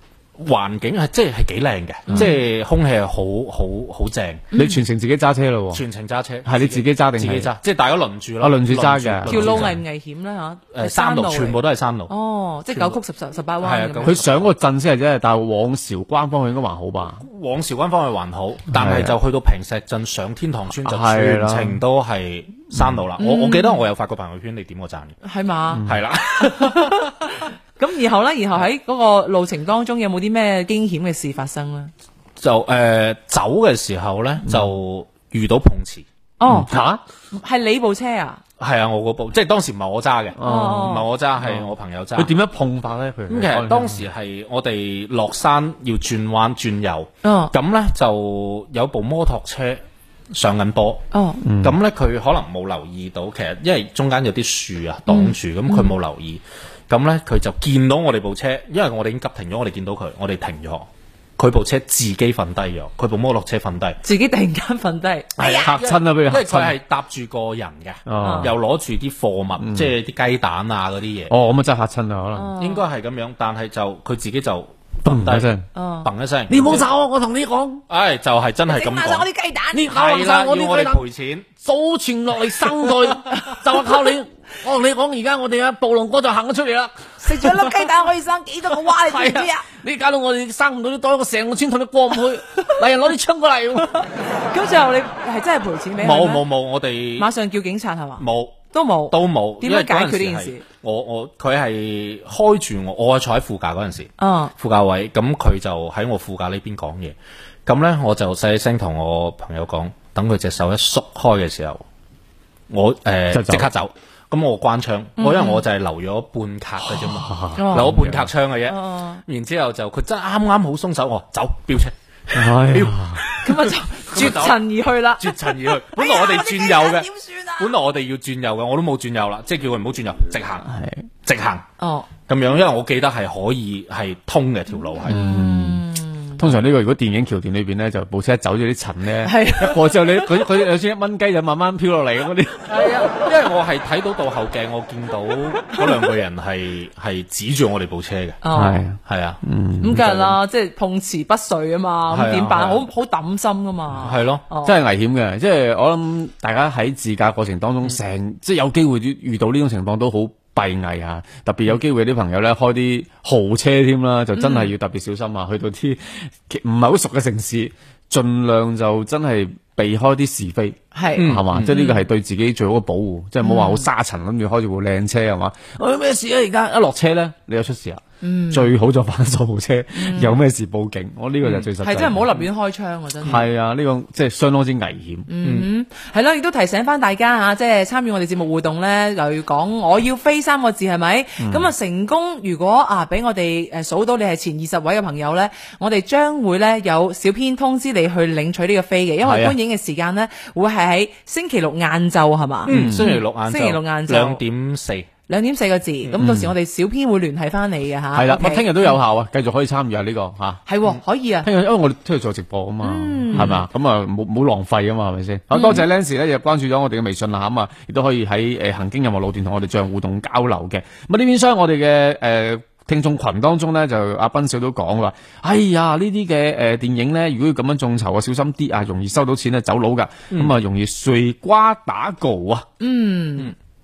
環境係即係係幾靚嘅，即係空氣係好好好正，你嗯全程自己揸車嘞喎，全程揸車係你自己揸定自己係揸，即係大家輪住啦，啊輪住揸嘅輪條路危揸唔危險咧嚇？誒山路嚟全部都係山路，哦，即係九曲十十十八彎係啊咁咁樣。佢上嗰個鎮先係啫，但係往韶關方向應該還好吧？往韶關方向還好，但係就去到平石鎮上天堂村就係全啦嗯程都係山路啦。我我記得我有發過朋友圈，你點我讚嘅，係嘛？係啦。咁然後咧，然後喺嗰個路程當中有冇啲咩驚險嘅事發生咧？就诶、呃走嘅時候咧，嗯就遇到碰瓷。哦，吓？嗯係你部車啊？係啊，我嗰部即係當時唔係我揸嘅，唔哦係我揸，係我朋友揸。佢咁點樣哦碰法咧？佢其實當時係我哋落山要轉彎轉右，哦咁咧就有部摩托車上緊波。哦，嗯咁咧佢可能冇留意到，其實因為中間有啲樹啊擋住，嗯咁佢冇留意，咁咧佢就見到我哋部車，因為我哋已經急停咗，我哋見到佢，我哋停咗，佢部車自己瞓低咗，佢部摩托車瞓低，自己突然間瞓低。係啊嚇親啦，俾因佢嚇為佢親。係搭住個人嘅，哦嗯又攞住啲貨物，即係啲雞蛋啊嗰啲嘢，哦，咁啊真係嚇親啦，可能。應該係咁樣。但係就佢自己就嘣一聲，哦砰一聲，走，我同你講，唉，就係真係咁講，啲雞蛋你啊係啦，要我哋賠錢，祖傳落嚟生佢，就係靠你。我同你講，而家我哋啊暴龍哥就行咗出嚟啦。食咗粒雞蛋可以生幾多個蛙？你知唔 知啊？你搞到我哋生唔到啲多，成個村同你過唔 去， 嚟人攞啲槍過嚟。咁最後你係真係賠錢俾佢冇咩冇冇，我哋馬上叫警察係嘛？冇。都冇，都冇，點因為樣解嗰陣決時呢件係事？我我佢係開住我，我係坐喺副駕嗰陣時，嗯副駕位，咁佢就喺我副駕呢邊講嘢，咁呢，我就細聲同我朋友講，等佢隻手一縮開嘅時候，我就誒走即刻走，咁我關槍，我因為我就係留咗半格嘅啫嘛，嗯哦留咗半格槍嘅哦啫，然之後就佢真係啱啱好鬆手，我話走 飆車。係咁啊就絕絕塵而去啦。絕塵而去。本來我哋轉右哎呀我哋雞蛋嘅點算啊，本來我哋要轉右嘅，我都冇轉右啦，即係叫佢唔好轉右，直哎行，直行哦，咁樣，因為我記得係可以係通嘅條路嗯係。通常呢個如果電影橋段裏邊咧，就部車一走咗啲塵咧，係一過之後你佢佢有先一蚊雞就慢慢飄落嚟咁嗰啲。係啊，因為我係睇到倒後鏡，我見到 嗰兩個人係係指住我哋部車嘅，哦。係啊，咁梗係啦，即係碰瓷不遂啊嘛，係咁啊點辦？係好啊好抌心噶嘛。係咯，哦真係危險嘅，即係我諗大家喺自駕過程當嗯中，成、即係有機會遇到呢種情況都好閉翳啊！特別有機會有啲朋友咧開啲豪車添嗯啦，就真係要特別小心啊！ 去到啲其唔係好熟嘅城市，盡量就真係避開啲是非。係嗯係嘛？即係呢個係對自己最好嘅保哎啊護，即係冇話好沙塵諗住開住部靚車係嘛？我有咩事啊？而家一落車咧，你又出事啦。嗯最好就反鎖部車，有咩事報警。我呢個就最實際。嗯係真係唔好立亂開槍啊！真係。係啊，呢個即係相當之危險。嗯，系咯，亦都提醒翻大家啊吓，即係參與我哋節目互動咧，就要講我要飛三個字係咪？嗯咁啊、成功，如果啊俾我哋诶数到你係前二十位嘅朋友咧，我哋將會咧有小編通知你去領取呢個飛嘅，因為係啊觀影嘅時間咧會係喺星期六晏晝係嘛？嗯，星期六晏晝星期六晏晝兩點四，兩點四個字，咁到時我哋小編會聯繫翻你嘅吓。係啦， OK 我聽日都有效啊，繼續可以參與啊呢個吓。係喎，可以啊。聽日，因為我哋聽日做直播啊嘛，嗯係嘛，咁啊冇冇浪費啊嘛，係咪先？好多謝 Lens 咧，又關注咗我哋嘅微信啦，咁啊，亦都可以喺誒行經任何路段同我哋進行互動交流嘅。咁啊，呢邊廂我哋嘅誒。聽眾群當中咧，就阿斌少都講話，哎呀呢啲嘅誒電影咧，如果要咁樣眾籌啊，小心啲啊，容易收到錢啊走佬噶，咁啊容易碎瓜打告啊，